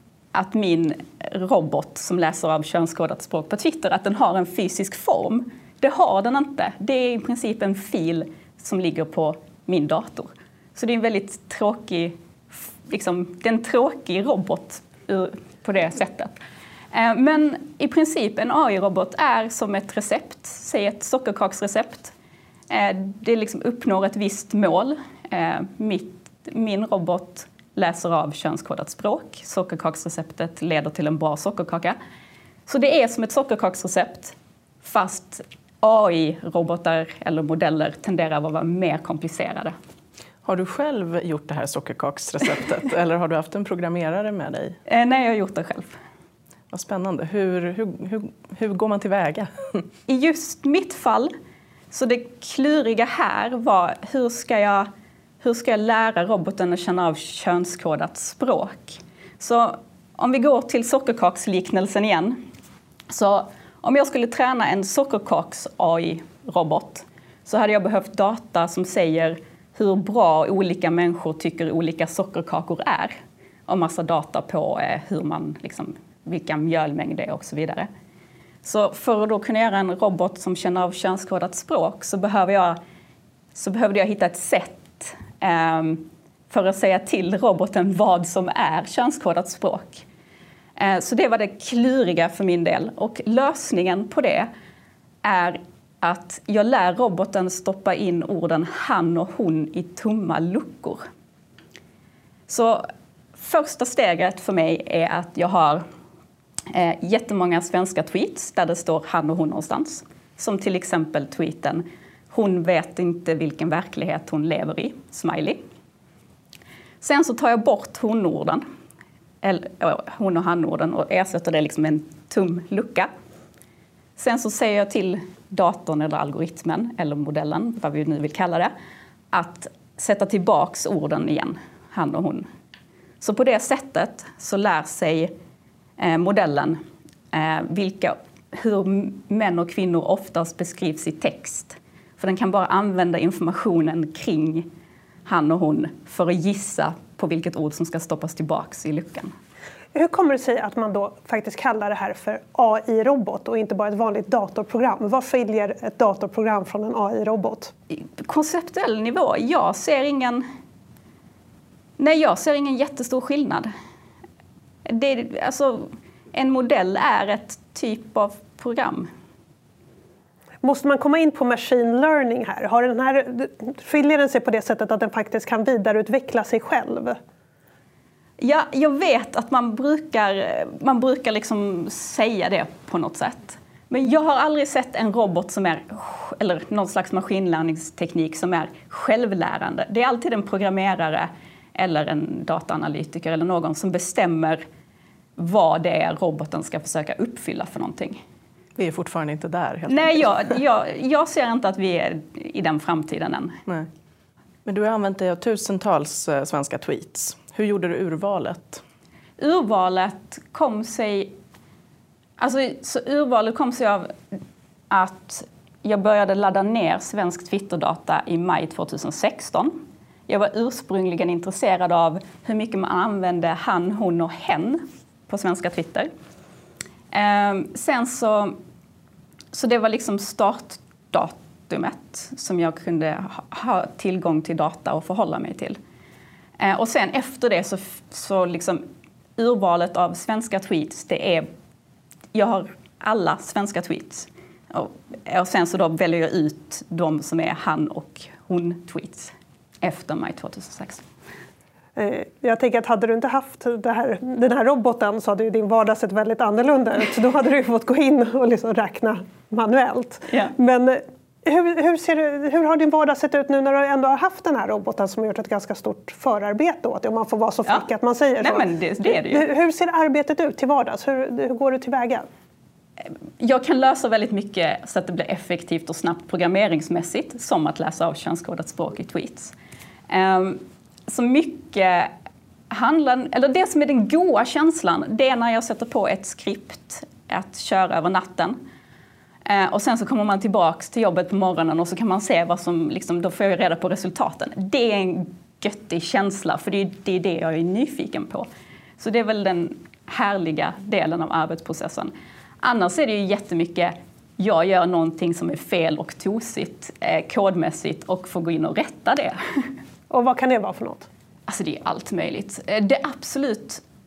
att min robot som läser av könskodat språk på Twitter, att den har en fysisk form. Det har den inte. Det är i princip en fil som ligger på min dator. Så det är en väldigt tråkig, liksom, det är en tråkig robot på det sättet. Eh, men i princip en AI-robot är som ett recept, säg ett sockerkaksrecept. Eh, det liksom uppnår ett visst mål. Eh, mitt, min robot läser av könskodat språk. Sockerkaksreceptet leder till en bra sockerkaka. Så det är som ett sockerkaksrecept fast AI-robotar eller modeller tenderar att vara mer komplicerade. Har du själv gjort det här sockerkaksreceptet eller har du haft en programmerare med dig? Eh, nej, jag har gjort det själv. Vad spännande. Hur, hur, hur, hur går man tillväga? I just mitt fall, så det kluriga här var hur ska jag, hur ska jag lära roboten att känna av könskodat språk? Så om vi går till sockerkaksliknelsen igen. Så om jag skulle träna en sockerkaks-AI-robot så hade jag behövt data som säger hur bra olika människor tycker olika sockerkakor är och massa data på eh, hur man, liksom, vilka mjölmängd det är och så vidare. Så för att då kunna göra en robot som känner av könskodat språk så, behöver jag, så behövde jag hitta ett sätt eh, för att säga till roboten vad som är könskodat språk. Eh, så det var det kluriga för min del och lösningen på det är att jag lär roboten stoppa in orden han och hon i tomma luckor. Så första steget för mig är att jag har eh, jättemånga svenska tweets där det står han och hon någonstans. Som till exempel tweeten “Hon vet inte vilken verklighet hon lever i”, smiley. Sen så tar jag bort hon-orden, eller eh, hon och han-orden och ersätter det liksom med en tom lucka. Sen så säger jag till datorn eller algoritmen eller modellen, vad vi nu vill kalla det, att sätta tillbaks orden igen, han och hon. Så på det sättet så lär sig eh, modellen eh, vilka, hur män och kvinnor oftast beskrivs i text. För den kan bara använda informationen kring han och hon för att gissa på vilket ord som ska stoppas tillbaks i luckan. Hur kommer det sig att man då faktiskt kallar det här för AI-robot och inte bara ett vanligt datorprogram? Vad skiljer ett datorprogram från en AI-robot? Konceptuell nivå, jag ser ingen... Nej, jag ser ingen jättestor skillnad. Det, alltså, en modell är ett typ av program. Måste man komma in på machine learning här? Har den här? Skiljer den sig på det sättet att den faktiskt kan vidareutveckla sig själv? Ja, jag vet att man brukar, man brukar liksom säga det på något sätt. Men jag har aldrig sett en robot som är, eller någon slags maskinlärningsteknik som är självlärande. Det är alltid en programmerare eller en dataanalytiker eller någon som bestämmer vad det är roboten ska försöka uppfylla för någonting. Vi är fortfarande inte där. Helt Nej, jag, jag, jag, ser inte att vi är i den framtiden än. Nej. Men du har använt dig av tusentals eh, svenska tweets. Hur gjorde du urvalet? Urvalet kom sig... Alltså, så urvalet kom sig av att jag började ladda ner svensk Twitterdata i maj 2016. Jag var ursprungligen intresserad av hur mycket man använde han, hon och hen på svenska Twitter. Ehm, sen så, så det var liksom startdatumet som jag kunde ha tillgång till data och förhålla mig till. Ehm, och sen efter det så, så liksom urvalet av svenska tweets, det är, jag har alla svenska tweets. Och, och sen så då väljer jag ut de som är han och hon-tweets efter maj 2016. Eh, jag tänker att hade du inte haft här, den här roboten så hade ju din vardag sett väldigt annorlunda ut. Då hade du fått gå in och liksom räkna manuellt. Yeah. Men eh, hur, hur, ser det, hur har din vardag sett ut nu när du ändå har haft den här roboten som har gjort ett ganska stort förarbete åt dig, om man får vara så fräck ja. att man säger Nej, så. Men det, det är det ju. Hur ser arbetet ut till vardags? Hur, hur går du tillväga? Jag kan lösa väldigt mycket så att det blir effektivt och snabbt programmeringsmässigt, som att läsa av könskodat språk i tweets. Um, så mycket handlar, eller det som är den goa känslan, det är när jag sätter på ett skript att köra över natten. Eh, och sen så kommer man tillbaks till jobbet på morgonen och så kan man se vad som, liksom, då får jag reda på resultaten. Det är en göttig känsla, för det är, det är det jag är nyfiken på. Så det är väl den härliga delen av arbetsprocessen. Annars är det ju jättemycket jag gör någonting som är fel och tosigt eh, kodmässigt och får gå in och rätta det. Och vad kan det vara för något? Alltså det är allt möjligt. Eh, det absolut